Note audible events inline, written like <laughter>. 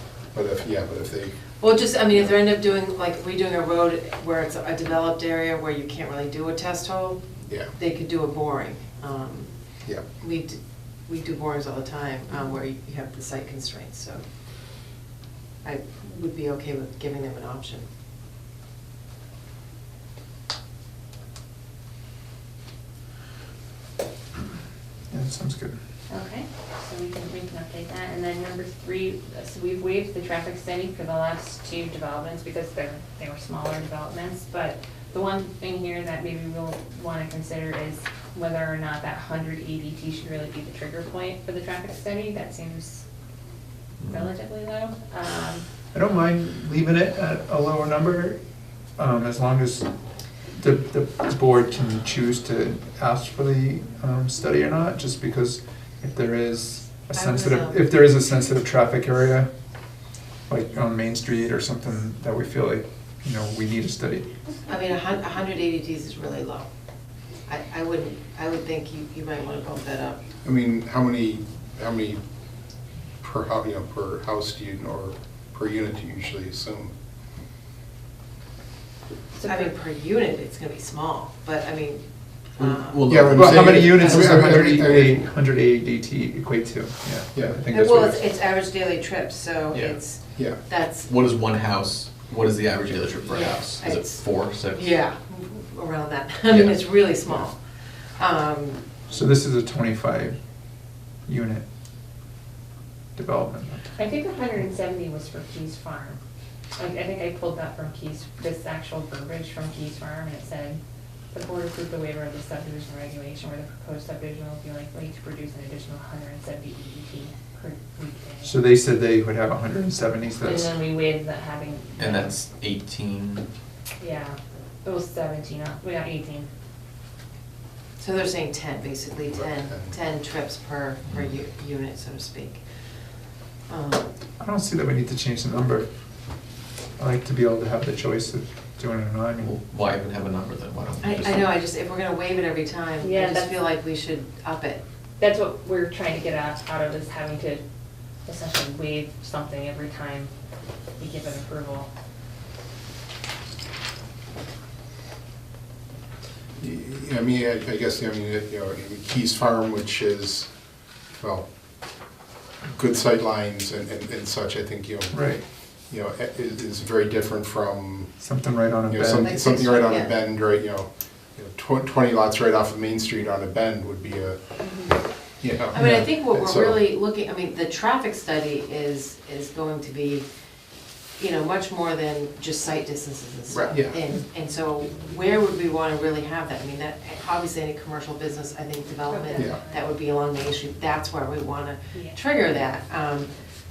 But if, yeah, but if they, Well, just, I mean, if they end up doing, like, redoing a road where it's a developed area where you can't really do a test hole, yeah, they could do a boring. Um, yeah, We, d- we do borings all the time um, where you have the site constraints, so I would be okay with giving them an option. Yeah, that sounds good. Okay, so we can, we can update that, and then number three, so we've waived the traffic study for the last two developments because they're, they were smaller developments, but the one thing here that maybe we'll wanna consider is whether or not that hundred ADT should really be the trigger point for the traffic study, that seems relatively low. Um, I don't mind leaving it at a lower number, um, as long as the, the board can choose to ask for the, um, study or not, just because if there is I a would sensitive, know. if there is a sensitive traffic area, like on Main Street or something that we feel like, you know, we need a study. I mean, a hun, a hundred ADTs is really low. I, I wouldn't, I would think you, you might wanna bump that up. I mean, how many, how many per, hou- you know, per house do you, or per unit do you usually assume? so I mean, for- per unit, it's gonna be small, but I mean, um, Well, Yeah, but Well, how many saying- units I does mean, I mean, I 100 mean, I E- mean- 100 ADT equate to? Yeah. Yeah. I think that's well, what it's, it is. it's average daily trips, so Yeah. it's, Yeah, that's, What is one house, what is the average daily trip for a Yeah, house? Is it it's- four, six? yeah, around that. <laughs> I mean, Yeah. it's really small. Um, So this is a 25 unit development. I think hundred and seventy was for Keys Farm. I, I think I pulled that from Keys, this actual verbiage from Keys Farm, and it said, the board approved the waiver of the subdivision regulation where the proposed subdivision will be likely to produce an additional hundred and seventy EDT per weekday. So they said they would have 170, so And that's, then we waived that having. And that's eighteen, Yeah, it was seventeen, uh, we got eighteen. So they're saying ten, basically, Right, 10 10. 10 trips per, per u- Mm-hmm. unit, so to speak. Um, I don't see that we need to change the number. I like to be able to have the choice of doing it or not. I well, mean, why even have a number then, why don't we I, just? I know, I just, if we're gonna waive it every time, Yeah, I just that's- feel like we should up it. That's what we're trying to get out, out of is having to essentially waive something every time we give an approval. Y- I mean, I I guess, I mean, it- you know, Keys Farm, which is, well, good sightlines and, and and such, I think, you know, right, you know, i- is, is very different from, something right on a you know, bed. something, Like something Sixth right on Street, a yeah. bend, right, you know, you know, tw- twenty lots right off of Main Street on a bend would be a, you know. I mean, I Yeah. think what And we're so- really looking, I mean, the traffic study is, is going to be, you know, much more than just site distances and stuff. Right, yeah. And, and so where would we wanna really have that? I mean, that, obviously, any commercial business, I think, development, Yeah. that would be along Main Street, that's where we wanna Yeah. trigger that. Um,